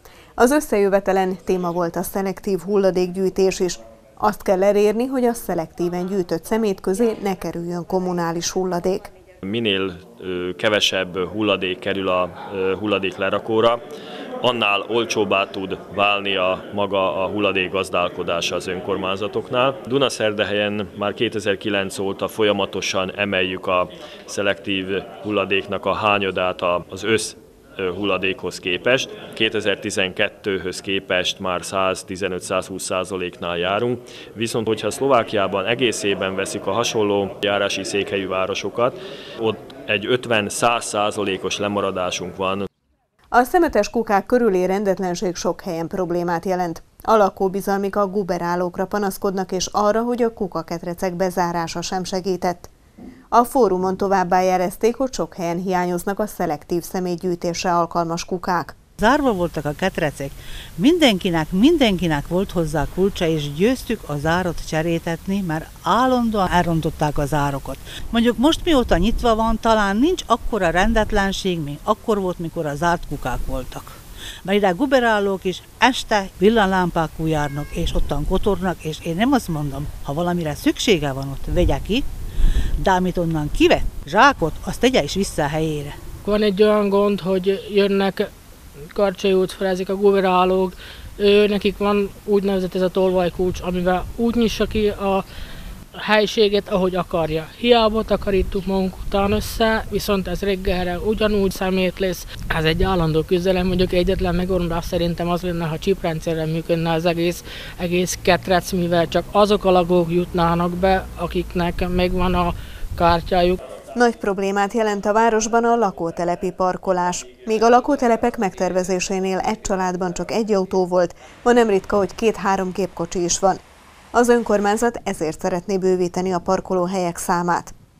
Az összejövetelen téma volt a szelektív hulladékgyűjtés is. Azt kell elérni, hogy a szelektíven gyűjtött szemét közé ne kerüljön kommunális hulladék. Minél kevesebb hulladék kerül a hulladék lerakóra, annál olcsóbbá tud válni a maga a hulladék gazdálkodása az önkormányzatoknál. Dunaszerdehelyen már 2009 óta folyamatosan emeljük a szelektív hulladéknak a hányadát az össz hulladékhoz képest. 2012-höz képest már 115-120 százaléknál járunk, viszont hogyha Szlovákiában egészében veszik a hasonló járási székhelyű városokat, ott egy 50-100 százalékos lemaradásunk van. A szemetes kukák körüli rendetlenség sok helyen problémát jelent. A lakóbizalmik a guberálókra panaszkodnak és arra, hogy a kukaketrecek bezárása sem segített. A fórumon továbbá jelezték, hogy sok helyen hiányoznak a szelektív személygyűjtésre alkalmas kukák. Zárva voltak a ketrecek. Mindenkinek, mindenkinek volt hozzá kulcsa, és győztük a zárat cserétetni, mert állandóan elrontották az árokat. Mondjuk most mióta nyitva van, talán nincs akkora rendetlenség, mint akkor volt, mikor a zárt kukák voltak. Mert ide guberálók is este villanlámpákú járnak, és ottan kotornak, és én nem azt mondom, ha valamire szüksége van ott, vegye ki, de amit onnan kivett, zsákot, azt tegye is vissza a helyére. Van egy olyan gond, hogy jönnek Karcsai út a guverálók, ő, nekik van úgynevezett ez a tolvajkulcs, amivel úgy nyissa ki a helységet, ahogy akarja. Hiába takarítunk magunk után össze, viszont ez reggelre ugyanúgy szemét lesz. Ez egy állandó küzdelem, mondjuk egyetlen megoldás szerintem az lenne, ha csiprendszerrel működne az egész, egész ketrec, mivel csak azok a lakók jutnának be, akiknek megvan a kártyájuk. Nagy problémát jelent a városban a lakótelepi parkolás. Míg a lakótelepek megtervezésénél egy családban csak egy autó volt, ma nem ritka, hogy két-három képkocsi is van. Az önkormányzat ezért szeretné bővíteni a parkolóhelyek számát.